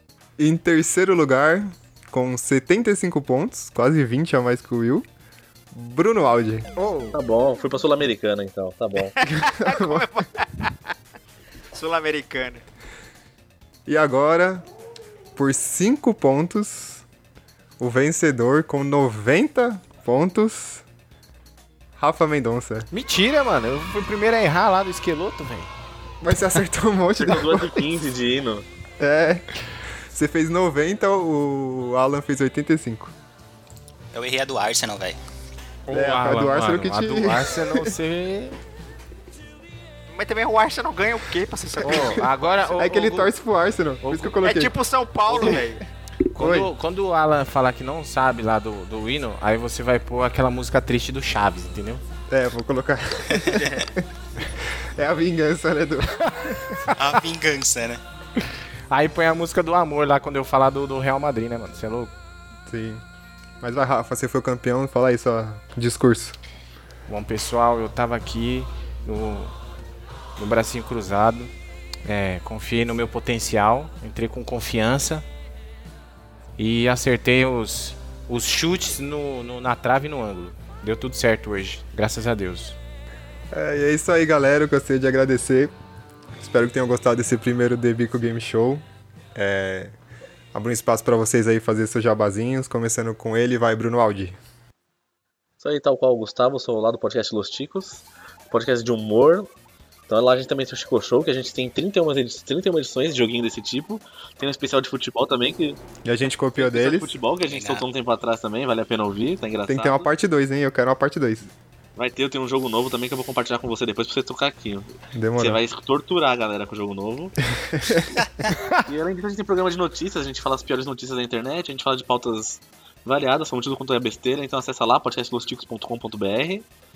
Em terceiro lugar, com 75 pontos, quase 20 a mais que o Will, Bruno Aldi. Tá bom, fui pra Sul-Americana então, tá bom. Sul-americano. E agora, por 5 pontos, o vencedor com 90 pontos, Rafa Mendonça. Mentira, mano. Eu fui o primeiro a errar lá do esqueloto, velho. Mas você acertou um monte de Duas coisa. de 15 de hino. É. Você fez 90, o Alan fez 85. Eu errei a do Arsenal, velho. é, a do Arsenal que mano, a te... do Arsenal você... Mas também o Arsenal ganha o quê pra ser campeão? Ô, agora... ô, É que ele ô, torce pro Arsenal, por isso que eu É coloquei. tipo o São Paulo, velho. Quando, quando o Alan falar que não sabe lá do, do hino, aí você vai pôr aquela música triste do Chaves, entendeu? É, vou colocar. é a vingança, né, do... A vingança, né? Aí põe a música do amor lá quando eu falar do, do Real Madrid, né, mano? Você é louco? Sim. Mas vai, Rafa, você foi o campeão, fala aí só discurso. Bom, pessoal, eu tava aqui no, no bracinho cruzado. É, confiei no meu potencial, entrei com confiança e acertei os, os chutes no, no- na trave e no ângulo. Deu tudo certo hoje, graças a Deus. É, e é isso aí, galera. Eu gostaria de agradecer. Espero que tenham gostado desse primeiro The Bico Game Show. É, abro um espaço para vocês aí fazer seus jabazinhos, começando com ele, vai Bruno Aldi. Isso aí, tal qual o Gustavo, sou lá do podcast Los Ticos, podcast de humor. Então lá a gente também tem o Chico Show, que a gente tem 31, edi 31 edições de joguinho desse tipo. Tem um especial de futebol também, que um E a gente copiou especial de deles. futebol que a gente É. soltou um tempo atrás também, vale a pena ouvir, tá engraçado. Tem que ter uma parte 2, hein? Eu quero uma parte 2. Vai ter, eu tenho um jogo novo também que eu vou compartilhar com você depois pra você tocar aqui. Demorou. Você vai torturar a galera com o jogo novo. e além disso, a gente tem programa de notícias, a gente fala as piores notícias da internet, a gente fala de pautas variadas, sobre tudo quanto é besteira, então acessa lá, podcastlosticos.com.br.